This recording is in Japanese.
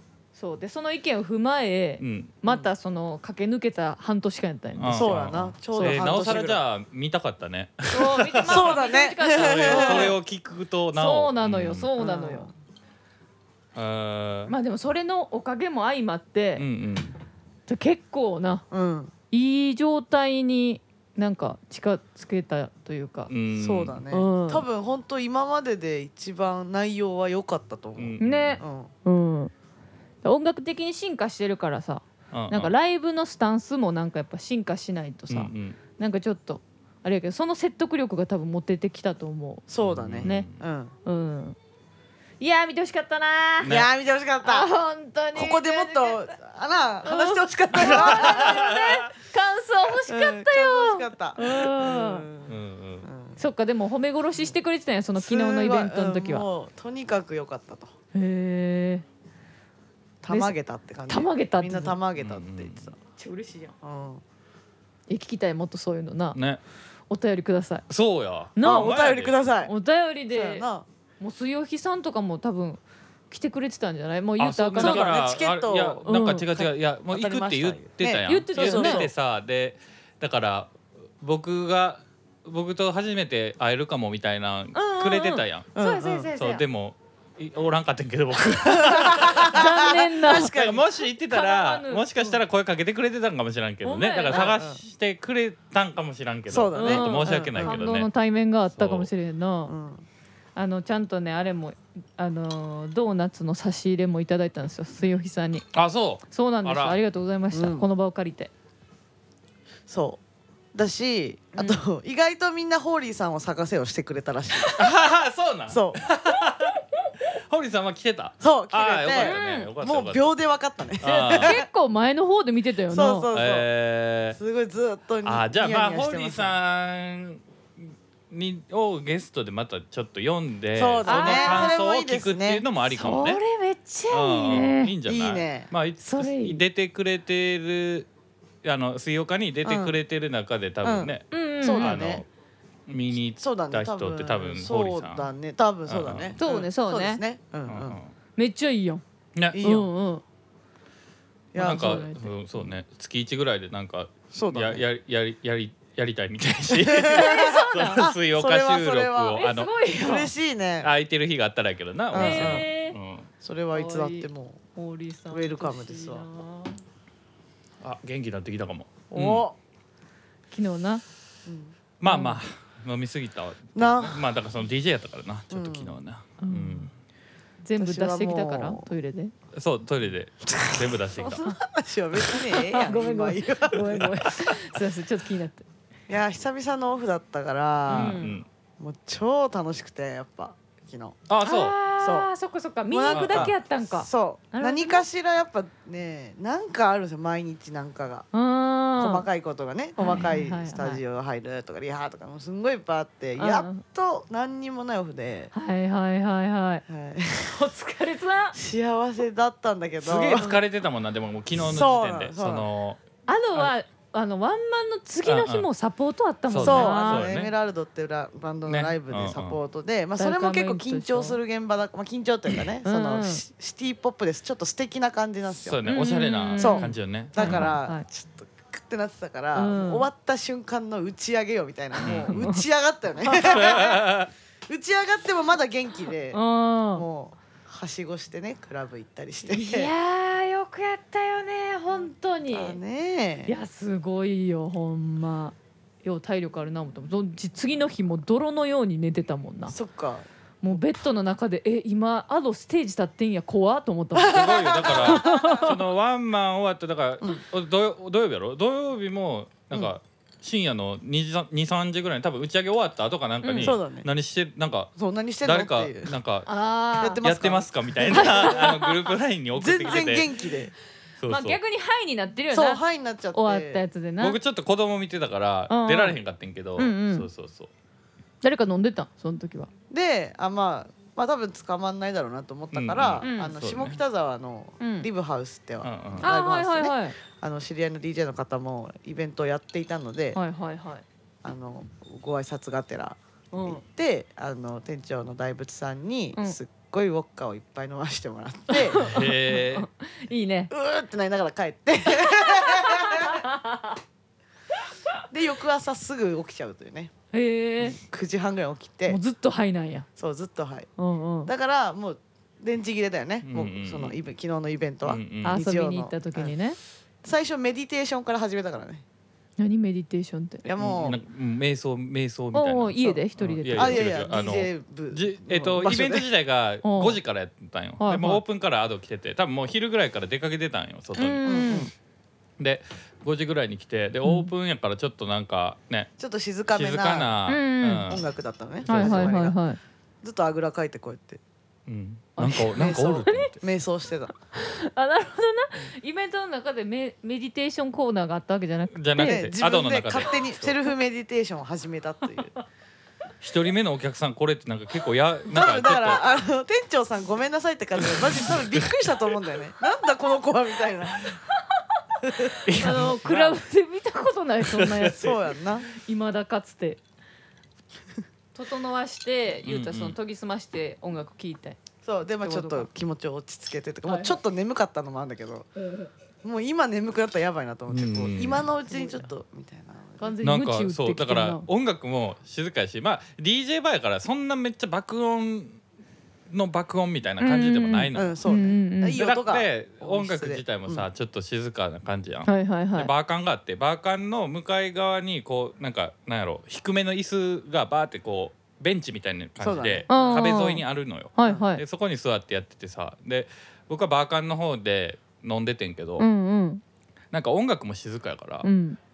でその意見を踏まえ、ううんまたその駆け抜けた半年間やったんやねあそうやなちょうどえー半なお年さぐららいじゃあ見たかった ねそう見てまあそうだね見てほしそかったれをそれを聞くとなおそうなのようそうなのよ、んあーまあでもそれのおかげも相まって、うんうんと結構なうん、いい状態になんか近づけたというか、んそうだね、うん多分本当今までで一番内容は良かったと思う、うんうんねうん、音楽的に進化してるからさうんなんかライブのスタンスもなんかやっぱ進化しないとさ、うんうんなんかちょっとあれやけどその説得力が多分持ててきたと思そうだねねうん、う、うん、いやー見てほしかったなー、いやー見てほしかったあ本当にここでもっとあらうん話してほしかったよ、う感想欲しん、かっ感想欲しかったた、うんうんうんうんそっかでも褒め殺ししてくれてたんやその昨日のイベントの時すは、ごいうんもうとにかく良かったとへえたまげたって感じたまげたってみんなたまげたって言ってた、めっちゃ嬉しいやんうんえ聞きたいもっとそういうのなねお便りくださそうやなああお便りくださいいお便りそうやでなもう水曜日さんとかも多分来てくれてたんじゃないもう言うたらあかんそうかだらねチケットをいやなんか違う違ういやもう行くって言ってたやねん、言ってたよね言っててさでだから僕が僕と初めて会えるかもみたいなうんんうんくれてたやん、そうやんそうやそうやそうでもいおらんかったんけど僕残念 な確かだからにもし行ってた絡らまぬもしかしたら声かけてくれてたんかもしらんけどねほんだまかやなら探してくれたんかもしらんけどそうだねちょっと申し訳ないけ感ど動ね、の対面があったかもしれんうなんあのちゃんとねあれもあのードーナツの差し入れもいただいたんですよ水曜日さんにあそうそうなんですああらりがとうございました、うんこの場を借りてそうだしあ と、意外とみんなホーリーさんを探せをしてくれたらしいあそうなんそう堀さんは来てたそう来ああーよかったてねよかてっもたうよかった秒で分かったねあ ー結構前の方で見てたよそなうそうそう、えすごいずっとにー、あーじゃあニまヤあニヤしホてリまーすさんにをゲストでまたちょっと読んでそうだねの感想を聞くっていうのもありかもねそれめっちゃいいね、うんいいんじゃないいいねまあ、いそれいい出てくれてるあの水曜日に出てくれてる中で多分ね、うんうんんそうだあねの見に行そうだっねた多人分って多分ホリそーうさんだね多分そうだね、うんんそうねそうねですねうんううんんめっちゃいいやんねいいうんようんいやなんかそうだねうんそうね月一ぐらいでなんかそうだねやややりやりやりたいみたい し その水曜それは日収録それはをえあすのごいよ 嬉しいね 空いてる日があったらやけどな、うんお店のへーうんそれはいつだってもホーリーさんウェルカムですわあ元気になってきたかも、うお、昨日なうんまあまあ飲みすぎたわなまあだからその DJ やったからなちょっと昨日な、うんうん全部出してきたか私はらもうトイレでそうトイレで全部出してきた話は別にええやん ごめんごめん今言うご めんごめん すいませんちょっと気になっていや久々のオフだったかうら、うんんもう超楽しくてやっぱ昨日あそうあーそっかそっか見に行くだけやったんかそうなるほどね何かしらやっぱねなんかあるんですよ毎日なんかがあ細いかいことがねはい細かいはいはいスタジオ入るとかリハとかもうすんごいいっぱいあってうんうんやっと何にもないオフで、はいはいはいはいはい、 お疲れさん幸せだったんだけどすげえ疲れてたもんなでももう昨日の時点でそうそそうのあのはあのワンマンの次の日もサポートあったもそんうだあなのそうねエメラルドってラバンドのねライブでサポートで、まあ、ダそイれカメントもでし結ょ構緊張する現場だ、まあ、緊張っていうかねうんそうんのシシティ・ポップですちょっと素敵な感じなんですそようねうんおしゃれなそう感じよねだから、はいはいはいちょっとクってなってたから、うんもう終わった瞬間の打ち上げよみたいなもう打ち上がったよね打ち上がってもまだ元気でうんもうはしごしてねクラブ行ったりしていやーよくやったよね本当にだねいやすごいよほんまよう体力あるな思ったどんじ次の日も泥のように寝てたもんなそっかもうベッドの中でえ今アドステージ立ってんや怖っと思ったも んすごいよだからそのワンマン終わってだから、お土曜土曜日やろ土曜日もなんか、深夜の23時ぐらいに多分打ち上げ終わった後かなんかに、うんそうだね何してなんかそんなにしてんの誰ってかいうなんかあーやってやってますかみたいな あのグループラインに送って全きて然て元気でそうそうまあ逆にハイになってるよそうなはいになっちゃって終わったやつでな僕ちょっと子供見てたからうんうん出られへんかったんけど、うんうんそうそうそう誰か飲んでたんその時はであまあまあ多分捕まんないだろうなと思ったから、うんうんあうのんそうね下北沢のうんリブハウスっては、うんラうんイブあハはウいスでね、はいあはいの知り合いの DJ の方もイベントをやっていたので、はいはいはいあのご挨拶がてらう行んって、あの店長の大仏さんにうんすっごいウォッカをいっぱい飲ましてもら って、うへ ーいいねーってなりながら帰って。で翌朝すぐ起きちゃうというねへえ9時半ぐらい起きてもうずっとハイなんやそうずっとはいうんうんだからもう電池切れだよね、うんもうそのイベ昨日のイベントは、うんうんあ遊日曜びのに行った時にね最初メディテーションから始めたからね何メディテーションっていやもうなんかうん瞑想瞑想みたいなおお家で一人うんでいやあいやい違う違やうあの DJ 部じえっと、場イ所ベでント自体がおう5時からやったんよ、はいでもうはいオープンからアド来てて多分もう昼ぐらいから出かけてたんよ外うに、んで5時ぐらいに来てでオープンやからちょっとなんかね、ちょっと静かめ静かなな、うん音楽だったのねはいはいは始いまりがはいずっとあぐらかいてこうやってうんなんかなんかおると思って瞑想してたあなるほどなイベントの中でメメディテーションコーナーがあったわけじゃなくてじゃなくでて自アド分ので中で勝手にセルフメディテーションを始めたっていう一人目のお客さんこれってなんか結構や多なん分だかからあの店長さんごめんなさいって感じでマジ多分びっくりしたと思うんだよね なんだこの子はみたいなちょっとあのクラブで見たことないそんなやつそうやんな未だかつて整わしてゆうたその研ぎ澄まして音楽聴いてそうでまあってちこょっとかと気持ちを落ち着けてとか、はいもうちょっと眠かったのもあるんだけどもう今眠くなったらやばいなと思って、こううん今のうちにちょっとみたいな完全なにん無か知打ってきそうだてかるらな音楽も静かやしまあ DJ バーやからそんなめっちゃ爆音の爆音みたいな感じでもないの、うんそうね、うんうんうんいいでだ音っがて音楽音質で自体もさ、ちょっと静かな感じやん、はいはいはでいバーカンがあってバーカンの向かい側にこうなんかなんやろ低めの椅子がバーってこうベンチみたいな感じで、そうだね壁沿いにあるのよ、はいはいでそこに座ってやっててさで僕はバーカンの方で飲んでてんけど、うんうんなんか音楽も静かやから、うん